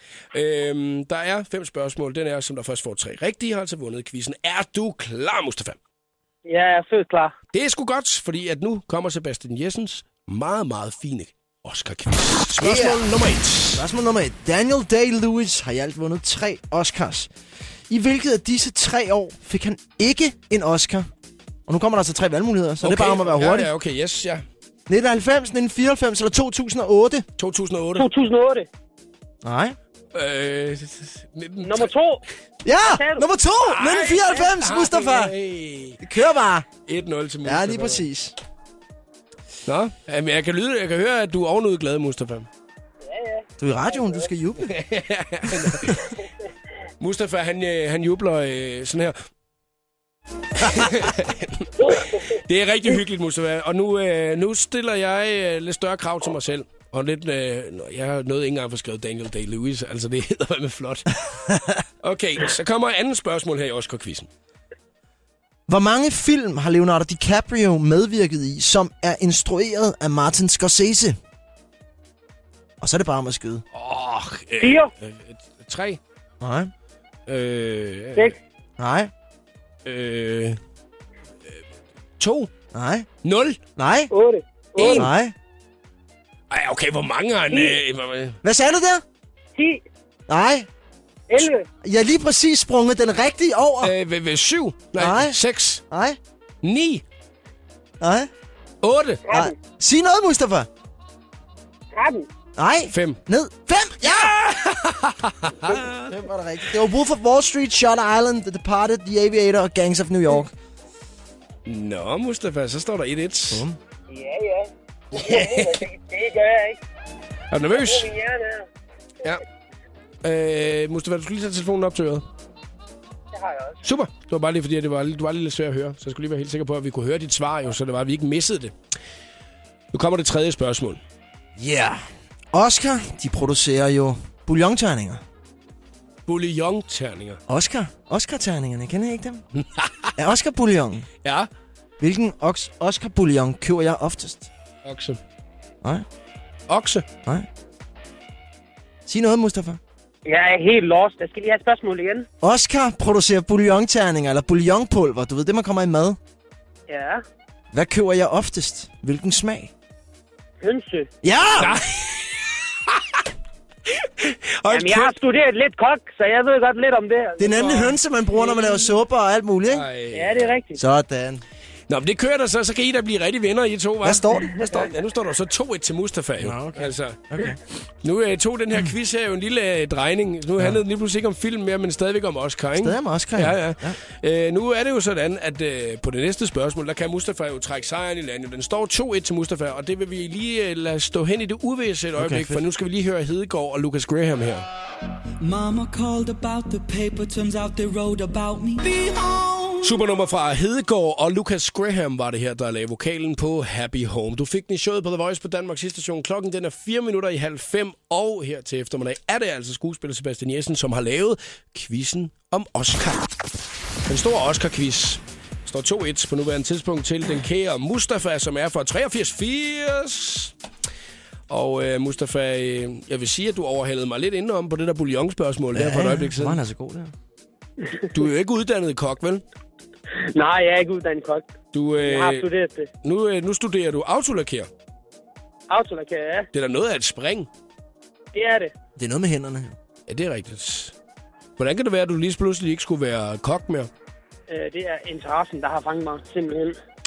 Øhm, der er fem spørgsmål. Den er, som der først får tre rigtige, har altså vundet quizzen. Er du klar, Mustafa? Jeg er født klar. Det er sgu godt, fordi at nu kommer Sebastian Jessens meget, meget fine Oscar-quiz. Spørgsmål yeah. nummer et. Spørgsmål nummer 1. Daniel Day-Lewis har i alt vundet tre Oscars. I hvilket af disse tre år fik han ikke en Oscar? Og nu kommer der altså tre valgmuligheder, så okay. det er bare om at være hurtig. Ja, ja, okay, yes, ja. 1990, 1994 eller 2008? 2008. 2008. Nej. Øh, Nummer to. Ja, Sagde du? nummer to! Ej, 1994, ej, Mustafa! Det kører bare. 1-0 til Mustafa. Ja, lige præcis. Nå, jamen, jeg, kan lyde, jeg kan høre, at du er ovenud glad, Mustafa. Du er i radioen, du skal juble. Mustafa, han, øh, han jubler øh, sådan her. det er rigtig hyggeligt, Mustafa. Og nu, øh, nu stiller jeg øh, lidt større krav til mig selv. Og lidt, øh, nå, jeg har noget ikke engang at få skrevet Daniel Day-Lewis. Altså, det hedder med flot. Okay, så kommer andet spørgsmål her i Oscar-quizzen. Hvor mange film har Leonardo DiCaprio medvirket i, som er instrueret af Martin Scorsese? Og så er det bare om at skyde. Åh, øh, Fire. Øh, tre. Nej. Øh, Seks. Nej. øh, øh, to. Nej. Nul. Nej. Otte. En. Nej. Ej, okay, hvor mange har han... Øh, Hvad sagde du der? Ti. Nej. 11. Jeg er lige præcis sprunget den rigtige over. øh, ved, ved syv. Nej. Nej. Seks. Nej. Ni. Nej. 8. Nej. Sig noget, Mustafa. 13. Nej. 5. Ned. Fem! Ja! det var da rigtigt. Det var brug for Wall Street, Shot Island, The Departed, The Aviator og Gangs of New York. Nå, Mustafa, så står der 1-1. Bum. Ja, ja. Det, det gør jeg ikke. Er du nervøs? Min hjerne er. Ja. Øh, Mustafa, du skulle lige tage telefonen op til øret. Det har jeg også. Super. Det var bare lige fordi, at det var, du var lidt svær at høre. Så jeg skulle lige være helt sikker på, at vi kunne høre dit svar, jo, så det var, at vi ikke missede det. Nu kommer det tredje spørgsmål. Yeah. Oscar, de producerer jo bouillonterninger. Bouillon-terninger. Oscar? Oscar-terningerne, kender I ikke dem? er Oscar bouillon? Ja. Hvilken oks- Oscar bouillon køber jeg oftest? Okse. Nej, Okse. nej. Sig noget, Mustafa. Jeg er helt lost. Jeg skal lige have et spørgsmål igen. Oscar producerer bouillonterninger, eller bouillonpulver. Du ved, det man kommer i mad. Ja. Hvad køber jeg oftest? Hvilken smag? Hønse. Ja! Hold Jamen, jeg har kæft. studeret lidt kok, så jeg ved godt lidt om det. Det er nemlig hønse, man bruger, når man laver supper og alt muligt, ikke? Ej. Ja, det er rigtigt. Sådan. Nå, men det kører der så, så kan I da blive rigtig venner, I to, hva'? Hvad står det? Hvad står det? Ja, nu står der så 2-1 til Mustafa, jo. Nå, okay. Altså, Okay. nu øh, tog den her quiz her jo en lille øh, drejning. Nu handlede den lige pludselig ikke om film mere, men stadigvæk om Oscar, ikke? Stadig med Oscar. Ja, ja. ja. Øh, nu er det jo sådan, at øh, på det næste spørgsmål, der kan Mustafa jo trække sejren i landet. Den står 2-1 til Mustafa, og det vil vi lige øh, lade stå hen i det uvisse et øjeblik, okay, fedt. for nu skal vi lige høre Hedegaard og Lucas Graham her. Mama called about the paper, turns out they wrote about me. Be home. Supernummer fra Hedegaard og Lucas Graham var det her, der lagde vokalen på Happy Home. Du fik den i showet på The Voice på Danmarks sidste station. Klokken den er 4 minutter i halv fem, og her til eftermiddag er det altså skuespiller Sebastian Jessen, som har lavet quizzen om Oscar. Den store Oscar-quiz står 2-1 på nuværende tidspunkt til den kære Mustafa, som er fra 83-80. Og øh, Mustafa, øh, jeg vil sige, at du overhalede mig lidt indenom på det der bouillon-spørgsmål ja, her for et øjeblik Var han siden. altså god der? Du er jo ikke uddannet kok, vel? Nej, jeg er ikke uddannet kok. Du, øh, Jeg har studeret det. Nu, øh, nu studerer du autolakker. Autolakker, ja. Det er da noget af et spring. Det er det. Det er noget med hænderne. Ja, det er rigtigt. Hvordan kan det være, at du lige pludselig ikke skulle være kok mere? Øh, Det er interessen, der har fanget mig, simpelthen.